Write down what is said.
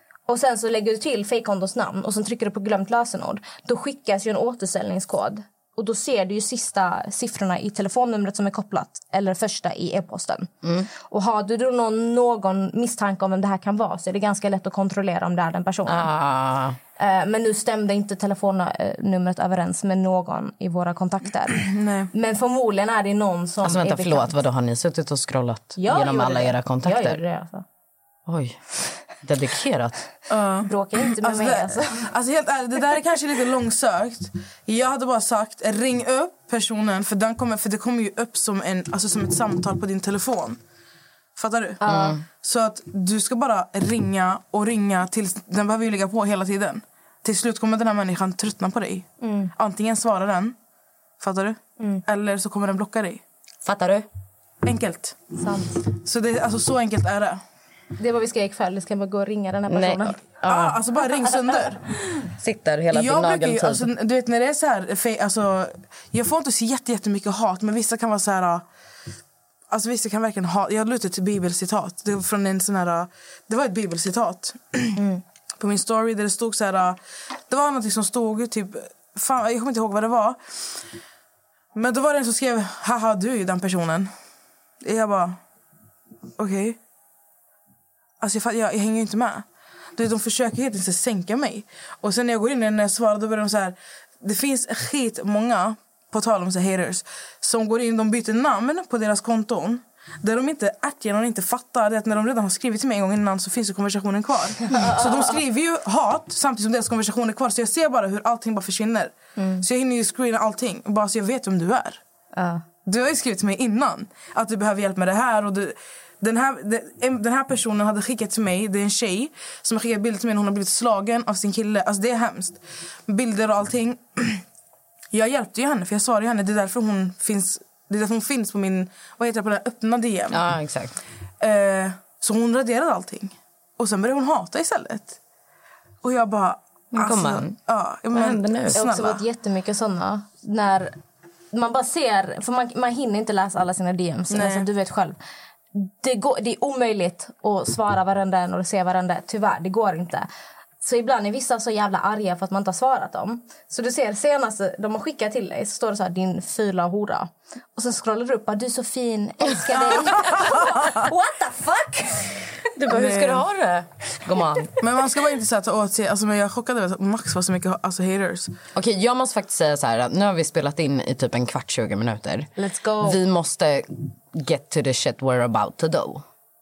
Och sen så lägger du till fejkkontos namn och sen trycker du på glömt lösenord. Då skickas ju en återställningskod. Och då ser du ju sista siffrorna i telefonnumret som är kopplat. Eller första i e-posten. Och har du då någon, någon misstanke om vem det här kan vara så är det ganska lätt att kontrollera om det är den personen. Ah, Eh, Men nu stämde inte telefonnumret överens med någon i våra kontakter. Nej. Men förmodligen är det någon som... alltså är vänta, bekant. förlåt. Vadå, har ni suttit och scrollat Jag genom gjorde alla det. era Jag kontakter? gjorde det. Alltså. Oj. Dedikerat. Bråka inte med Alltså, mig. det, Alltså. alltså helt ärligt, det där är kanske lite långsökt. Jag hade bara sagt ring upp personen för, den kommer, för det kommer ju upp som, en, alltså, som ett samtal på din telefon. Fattar du? Så att du ska bara ringa och ringa tills den behöver ju ligga på hela tiden. Till slut kommer den här människan tröttna på dig. Antingen svarar den, fattar du? Eller så kommer den blocka dig. Fattar du? Enkelt. Sant. Så, det, alltså, så enkelt är det. Det är vad vi ska göra ikväll. Vi ska bara gå och ringa den här Nej. personen. Ah, alltså bara ring sönder. Sitter hela typ. din Jag brukar ju, nageltid. alltså, du vet när det är så här, fe- alltså, jag får inte så jätte- jättemycket hat men vissa kan vara så här, alltså vissa kan verkligen ha, jag la ut ett bibelcitat, det var från en sån här, det var ett bibelcitat på min story där det stod så här, det var någonting som stod typ, fan, jag kommer inte ihåg vad det var. Men då var det en som skrev, haha du är ju den personen. Jag bara, okej. Alltså jag, fatt- jag, jag hänger ju inte med. Du vet, de försöker helt enkelt sänka mig. Och sen när jag går in när jag svarar då börjar de så här. Det finns skitmånga, på tal om så här haters, som går in de byter namn på deras konton. Där de inte ärtigen och inte fattar det är att när de redan har skrivit till mig en gång innan så finns ju konversationen kvar. Så de skriver ju hat samtidigt som deras konversation är kvar. Så jag ser bara hur allting bara försvinner. Så jag hinner ju screena allting. Bara så jag vet vem du är. Du har ju skrivit till mig innan att du behöver hjälp med det här. Och du, den, här de- en- den här personen hade skickat till mig, det är en tjej som har skickat bilder till mig när hon har blivit slagen av sin kille. Alltså det är hemskt. Bilder och allting. Jag hjälpte ju henne för jag svarade ju henne. Det är därför hon finns, det är därför hon finns på min, vad heter det, på den här öppna DM. Ja, exakt. Eh, så hon raderade allting. Och sen började hon hata istället. Och jag bara... alltså, Men kom an. ja, jag men, händer nu? Jag har också Snälla. fått jättemycket såna. När man bara ser, för man, man hinner inte läsa alla sina DMs. Alltså, du vet själv. Det, går, det är omöjligt att svara varenda en och se varenda. Tyvärr, det går inte. Så ibland är vissa så jävla arga för att man inte har svarat dem. Så du ser senaste de har skickat till dig så står det så här din fula hora. Och sen scrollar du upp bara du är så fin, älskar dig. What the fuck? Du bara, hur ska du ha det, gumman? Men man ska vara inte säga att åt sig, alltså men jag är chockad över att Max var så mycket alltså, haters. Okej, jag måste faktiskt säga så här. att Nu har vi spelat in i typ en kvart, 20 minuter. Let's go. Vi måste get to the shit we're about to do.